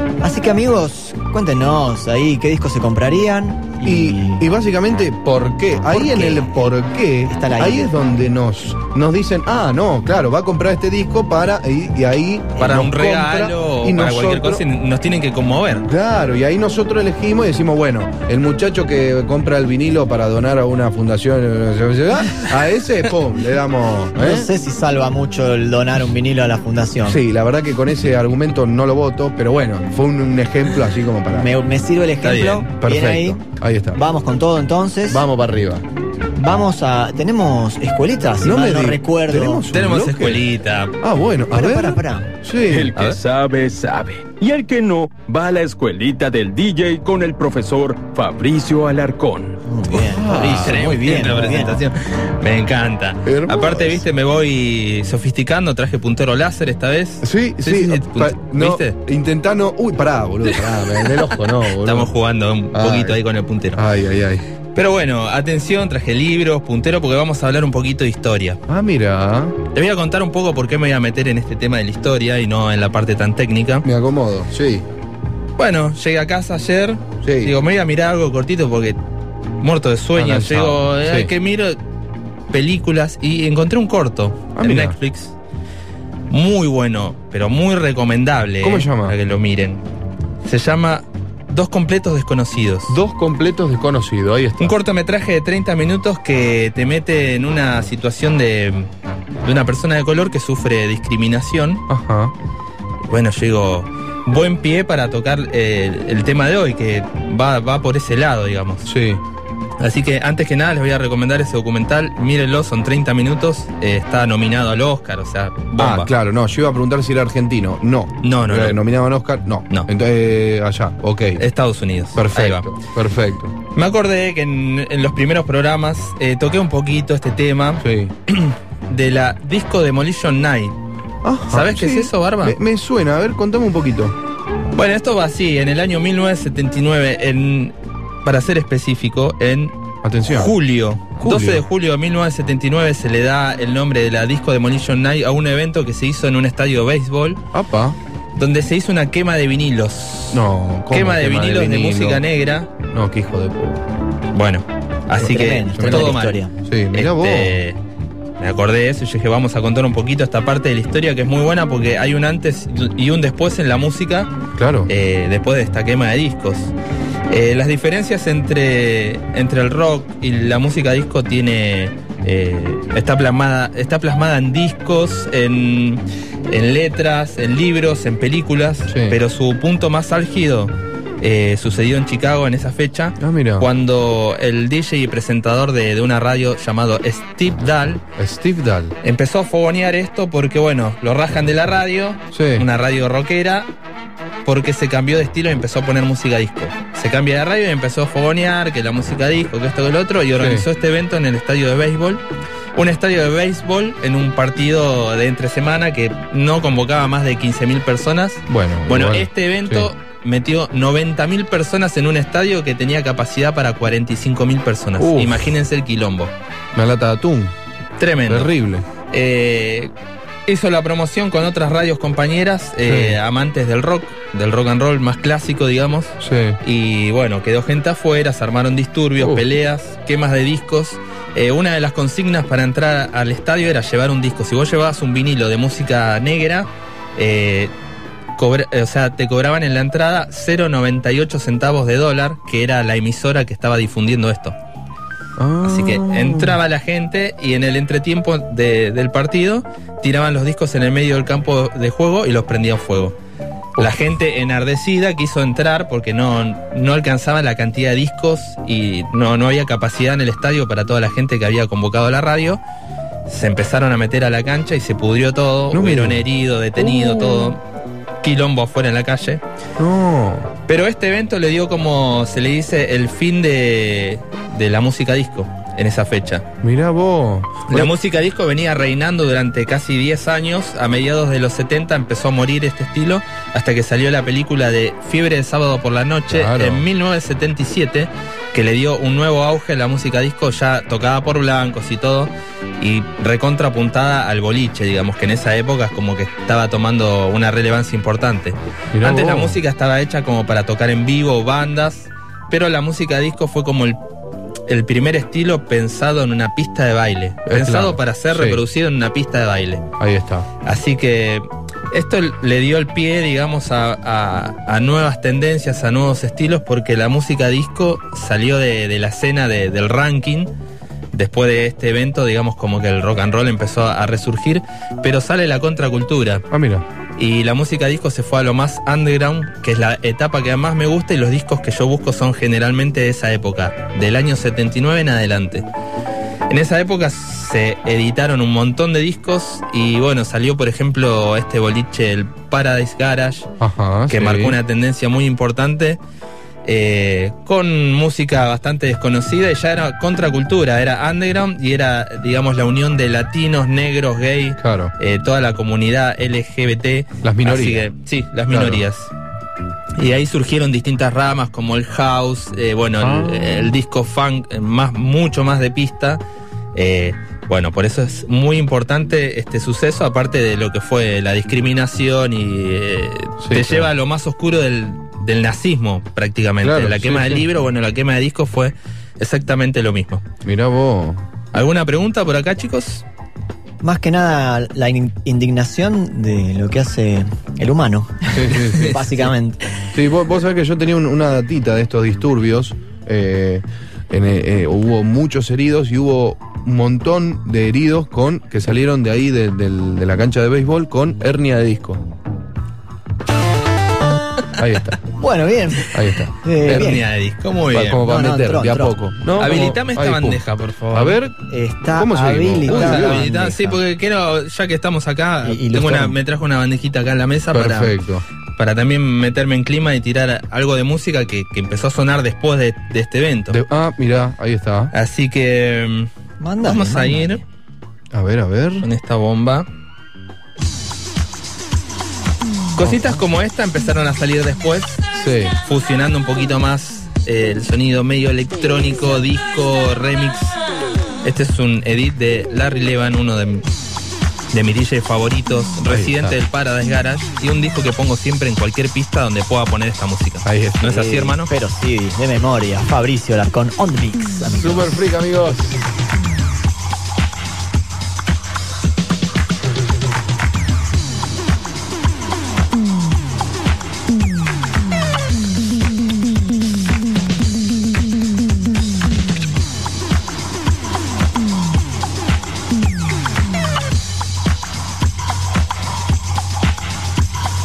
Así que amigos, cuéntenos ahí qué discos se comprarían. Y, y básicamente, ¿por qué? Ahí en qué? el por qué, Está la ahí idea. es donde nos, nos dicen, ah, no, claro, va a comprar este disco para, y, y ahí Para un regalo o y para cualquier cosa y nos tienen que conmover. Claro, y ahí nosotros elegimos y decimos, bueno, el muchacho que compra el vinilo para donar a una fundación, a ese, pum, le damos. No ¿eh? sé si salva mucho el donar un vinilo a la fundación. Sí, la verdad que con ese argumento no lo voto, pero bueno, fue un, un ejemplo así como para. Me, me sirve el Está ejemplo. bien, Perfecto. Ahí. Ahí está. Vamos con todo entonces. Vamos para arriba. Vamos a. ¿Tenemos escuelitas? Si No mal me no di- recuerdo. ¿tenemos? Tenemos bloque? escuelita. Ah, bueno, a Para, ver. para, para. Sí. El A que ver. sabe, sabe. Y el que no, va a la escuelita del DJ con el profesor Fabricio Alarcón. Muy bien, Ah, Fabricio, muy bien. la muy bien. presentación. Me encanta. Hermoso. Aparte, viste, me voy sofisticando. Traje puntero láser esta vez. Sí, sí, pa- punt- no, ¿Viste? intentá no. Uy, pará, boludo, pará, me- en el ojo no, boludo. Estamos jugando un Ay. poquito ahí con el puntero. Ay, ay, ay. Pero bueno, atención, traje libros, puntero, porque vamos a hablar un poquito de historia. Ah, mira, Les voy a contar un poco por qué me voy a meter en este tema de la historia y no en la parte tan técnica. me acomodo, sí. Bueno, llegué a casa ayer. Sí. Digo, me voy a mirar algo cortito porque muerto de sueño. Está Llego, eh, sí. que miro películas y encontré un corto Ah, en. Netflix. Muy bueno, pero muy recomendable. ¿Cómo eh, se llama? Para que lo miren. Se llama Dos completos desconocidos. Dos completos desconocidos, ahí está. Un cortometraje de 30 minutos que te mete en una situación de, de una persona de color que sufre discriminación. Ajá. Bueno, yo digo, buen pie para tocar eh, el tema de hoy, que va, va por ese lado, digamos. Sí. Así que antes que nada les voy a recomendar ese documental. Mírenlo, son 30 minutos. eh, está nominado al Oscar, o sea, bomba. Ah, claro, no, yo iba a preguntar si era argentino. No. No, no, Eh, no. ¿Nominado en Oscar? No. No. Entonces, allá, ok. Estados Unidos. Perfecto, perfecto. Me acordé que en, en los primeros programas eh, toqué un poquito este tema Sí. de la Disco Demolition Night. Ajá, ¿Sabés qué es eso, Barba? Me, me suena, a ver, contame un poquito. Bueno, esto va así, en el año 1979, en, para ser específico, en Atención. julio, Julio. 12 de julio de 1979 se le da el nombre de la Disco Demolition Night a un evento que se hizo en un estadio de béisbol, Apa. donde se hizo una quema de vinilos. No, ¿cómo Quema de vinilos de, vinilo? música negra. No, qué hijo de puta. Bueno, así Tremendo, que tremenda todo mal. historia. Sí, mirá vos. Este, me acordé de eso y yo dije, vamos a contar un poquito esta parte de la historia que es muy buena porque hay un antes y un después en la música. Claro. eh, después de esta quema de discos. Eh, las diferencias entre, entre el rock y la música disco tiene. eh, está, plasmada, está plasmada en discos, en, en letras, en libros, en películas, pero su punto más álgido eh, sucedió en Chicago en esa fecha, Ah, cuando el DJ y presentador de, de una radio llamado Steve Dahl, Steve Dahl empezó a fogonear esto porque, bueno, lo rajan de la radio, una radio rockera, porque se cambió de estilo y empezó a poner música disco. Se cambia de radio y empezó a fogonear que la música disco, que esto, que lo otro, y organizó este evento en el estadio de béisbol. Un estadio de béisbol en un partido de entre semana que no convocaba más de 15.000 personas. Bueno, Bueno, este evento sí. metió 90.000 personas en un estadio que tenía capacidad para 45.000 personas. Uf. Imagínense el quilombo. Una lata de atún. Tremendo. Terrible. Eh, hizo la promoción con otras radios compañeras, eh, Sí. amantes del rock, del rock and roll más clásico, digamos. Sí. Y bueno, quedó gente afuera, se armaron disturbios, peleas, quemas de discos. Eh, una de las consignas para entrar al estadio era llevar un disco. Si vos llevabas un vinilo de música negra, eh, cobra- eh, o sea, te cobraban en la entrada 0,98 centavos de dólar, que era la emisora que estaba difundiendo esto. Así que entraba la gente y en el entretiempo de- del partido tiraban los discos en el medio del campo de juego y los prendían fuego. La gente enardecida quiso entrar porque no, no alcanzaba la cantidad de discos y no, no había capacidad en el estadio para toda la gente que había convocado a la radio. Se empezaron a meter a la cancha y se pudrió todo. No Hubieron herido, detenido, todo. Quilombo afuera en la calle. No. Pero este evento le dio como se le dice el fin de, de la música disco en esa fecha. Mirá vos. La música disco venía reinando durante casi 10 años. A mediados de los 70 empezó a morir este estilo hasta que salió la película de Fiebre de Sábado por la Noche Claro. en 1977 que le dio un nuevo auge a la música disco ya tocada por blancos y todo y recontrapuntada al boliche, digamos que en esa época es como que estaba tomando una relevancia importante. Mirá Antes la música estaba hecha como para tocar en vivo, bandas, pero la música disco fue como el, el primer estilo pensado en una pista de baile, pensado claro, para ser sí. reproducido en una pista de baile. Ahí está. Así que esto le dio el pie, digamos, a, a- a nuevas tendencias, a nuevos estilos, porque la música disco salió de, de la escena de- del ranking. Después de este evento, digamos, como que el rock and roll empezó a resurgir, pero sale la contracultura. Ah, mira. Y la música disco se fue a lo más underground, que es la etapa que más me gusta, y los discos que yo busco son generalmente de esa época, del año 79 en adelante. En esa época se editaron un montón de discos y bueno, salió por ejemplo este boliche, el Paradise Garage, Ajá, que sí. marcó una tendencia muy importante, eh, con música bastante desconocida y ya era contracultura, era underground y era, digamos, la unión de latinos, negros, gay, Claro. eh, toda la comunidad LGBT. Las minorías. Que, sí, las Claro. minorías. Y ahí surgieron distintas ramas como el house, eh, bueno, el, Ah. el disco funk, más, mucho más de pista. Bueno, por eso es muy importante este suceso, aparte de lo que fue la discriminación y eh, Sí, te claro. lleva a lo más oscuro del, del nazismo prácticamente. Claro, la sí, quema sí. del libro, bueno, la quema de discos fue exactamente lo mismo. Mirá vos. ¿Alguna pregunta por acá, chicos? Más que nada la in- indignación de lo que hace el humano, Sí, sí, sí. básicamente. Sí, vos, vos sabés que yo tenía un- una datita de estos disturbios. eh, en, eh, eh, hubo muchos heridos y hubo un montón de heridos con que salieron de ahí, de, del- de la cancha de béisbol, con hernia de disco. Ahí está, Bueno, bien. ahí está. Eh, bien. Hernia de disco, muy bien. Como para No, no, meter, de a poco. ¿no? Habilitame Como- esta pum. bandeja, por favor. A ver, Está ¿Cómo habilitada. Sí, porque quiero, ya que estamos acá, Y- y tengo una, me trajo una bandejita acá en la mesa para, perfecto. para también meterme en clima y tirar algo de música que, que empezó a sonar después de, de este evento. De- ah, mirá, ahí está. Así que mm, Mándale, vamos a mándale. ir A ver, a ver. con esta bomba. Cositas como esta empezaron a salir después, Sí. fusionando un poquito más eh, el sonido medio electrónico, disco, remix. Este es un edit de Larry Levan, uno de, de mis DJ favoritos, residente del Paradise Garage, y un disco que pongo siempre en cualquier pista donde pueda poner esta música. Ahí. ¿No es así, Sí, hermano? Pero sí, de memoria. Fabricio Larcón on the mix, amigos. Super freak, amigos.